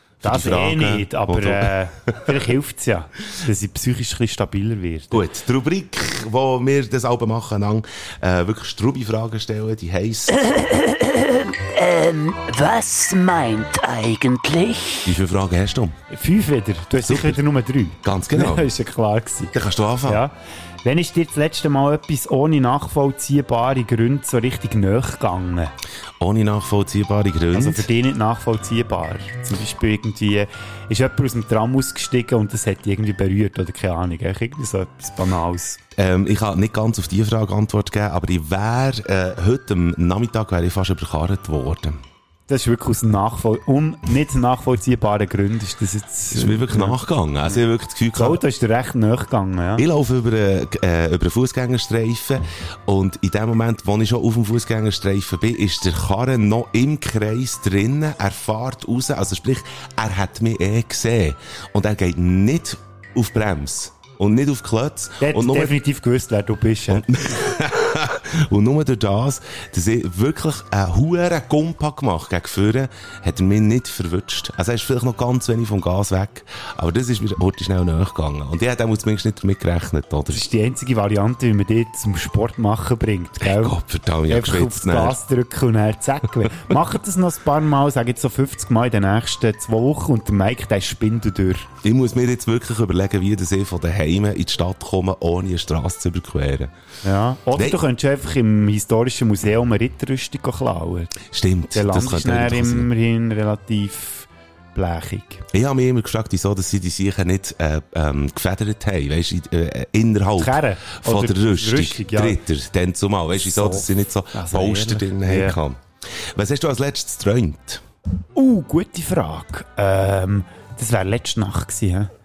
Das eh Fragen, nicht, aber äh, vielleicht hilft es ja, dass ich psychisch ein bisschen stabiler werde. Gut, die Rubrik, wo wir das Album machen, lang, äh, wirklich Strubi-Fragen stellen, die heisst, Ähm, was meint eigentlich? wie viele Fragen hast du? Fünf wieder. Du hast sicher wieder nur drei. Ganz genau. Das ist ja klar gewesen. Dann kannst du anfangen. Ja. Wenn ist dir das letzte Mal etwas ohne nachvollziehbare Gründe so richtig nachgegangen? Ohne nachvollziehbare Gründe? Also für dich nicht nachvollziehbar. Zum Beispiel irgendwie, ist jemand aus dem Tram ausgestiegen und das hat dich irgendwie berührt oder keine Ahnung. Irgendwie so etwas Banales. Ähm, ich kann nicht ganz auf diese Frage Antwort geben, aber ich wäre, äh, heute am Nachmittag wäre ich fast überkarrt worden. Das ist wirklich aus nachvoll un nicht nachvollziehbaren Gründen ist das jetzt... Das ist mir wirklich ja. nachgegangen. Also ich habe wirklich das Gefühl Das Auto ist dir recht nachgegangen, ja. Ich laufe über einen, äh, über einen Fußgängerstreifen und in dem Moment, wo ich schon auf dem Fußgängerstreifen bin, ist der Karren noch im Kreis drinnen. Er fährt raus, also sprich, er hat mich eh gesehen und er geht nicht auf Brems und nicht auf Klötz. Der hat und definitiv gewusst, wer du bist. Ja. Und nur durch das, dass ich wirklich einen hohen Gumpa gemacht gegen vorne, hat er mich nicht verwünscht. Also er ist vielleicht noch ganz wenig vom Gas weg, aber das ist mir heute schnell nachgegangen. Und ich hätte auch zumindest nicht damit gerechnet, oder? Das ist die einzige Variante, wie man dich zum Sport machen bringt, gell? Gott verdammt, ich hab Einfach aufs geschwitzt nachher. Gas drücken und dann zack. Macht das noch ein paar Mal, sage jetzt so 50 Mal in den nächsten zwei Wochen und der Mike, der spinnt du durch. Ich muss mir jetzt wirklich überlegen, wie das ich von daheim in die Stadt komme, ohne eine Straße zu überqueren. Ja. Oder Nein. du könntest einfach im historischen Museum eine Ritterrüstung klauen. Stimmt, Der das Land ist eigentlich passieren. immerhin relativ blechig. Ich habe mich immer gefragt, wieso dass sie die sicher nicht äh, ähm, gefedert haben, weißt du, äh, innerhalb Kerne? von der Rüstung. Rüstung, ja. Dritter, dann zumal, weißt du, wieso, So. dass sie nicht so Also Poster ehrlich? drin Ja. haben. Was hast du als letztes geträumt? Uh, gute Frage. Ähm, das wäre letzte Nacht gewesen?